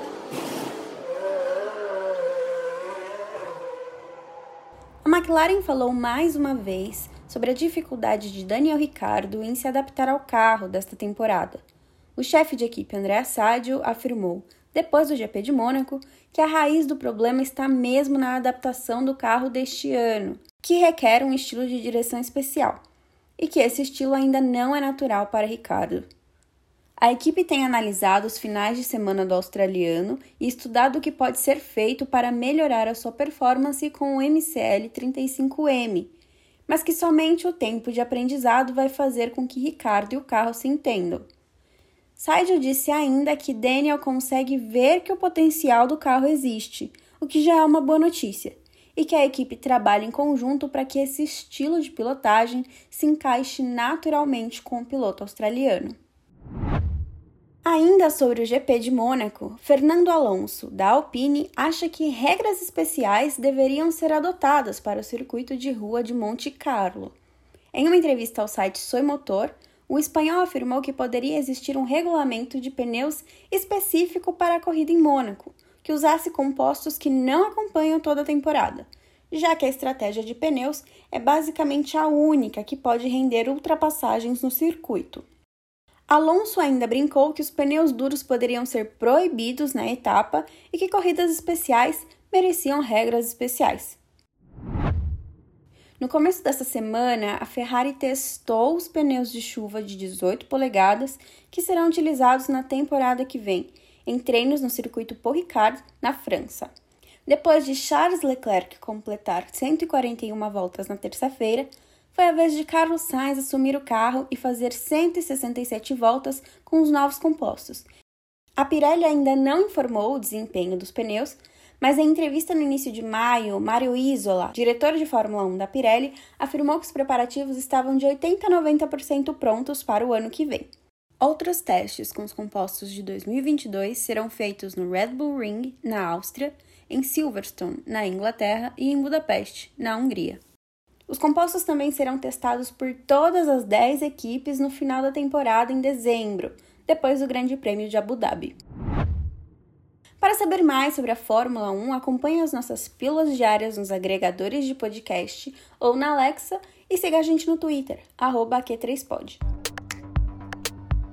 A McLaren falou mais uma vez sobre a dificuldade de Daniel Ricciardo em se adaptar ao carro desta temporada. O chefe de equipe André Assadio afirmou depois do GP de Mônaco, que a raiz do problema está mesmo na adaptação do carro deste ano, que requer um estilo de direção especial, e que esse estilo ainda não é natural para Ricardo. A equipe tem analisado os finais de semana do australiano e estudado o que pode ser feito para melhorar a sua performance com o MCL 35M, mas que somente o tempo de aprendizado vai fazer com que Ricardo e o carro se entendam. Saidio disse ainda que Daniel consegue ver que o potencial do carro existe, o que já é uma boa notícia, e que a equipe trabalha em conjunto para que esse estilo de pilotagem se encaixe naturalmente com o piloto australiano. Ainda sobre o GP de Mônaco, Fernando Alonso, da Alpine, acha que regras especiais deveriam ser adotadas para o circuito de rua de Monte Carlo. Em uma entrevista ao site Soy Motor, o espanhol afirmou que poderia existir um regulamento de pneus específico para a corrida em Mônaco, que usasse compostos que não acompanham toda a temporada, já que a estratégia de pneus é basicamente a única que pode render ultrapassagens no circuito. Alonso ainda brincou que os pneus duros poderiam ser proibidos na etapa e que corridas especiais mereciam regras especiais. No começo dessa semana, a Ferrari testou os pneus de chuva de 18 polegadas que serão utilizados na temporada que vem, em treinos no circuito Paul Ricard, na França. Depois de Charles Leclerc completar 141 voltas na terça-feira, foi a vez de Carlos Sainz assumir o carro e fazer 167 voltas com os novos compostos. A Pirelli ainda não informou o desempenho dos pneus, mas em entrevista no início de maio, Mário Isola, diretor de Fórmula 1 da Pirelli, afirmou que os preparativos estavam de 80 a 90% prontos para o ano que vem. Outros testes com os compostos de 2022 serão feitos no Red Bull Ring, na Áustria, em Silverstone, na Inglaterra e em Budapeste, na Hungria. Os compostos também serão testados por todas as 10 equipes no final da temporada em dezembro, depois do Grande Prêmio de Abu Dhabi. Saber mais sobre a Fórmula 1, acompanhe as nossas pílulas diárias nos agregadores de podcast ou na Alexa e siga a gente no Twitter, Q3Pod.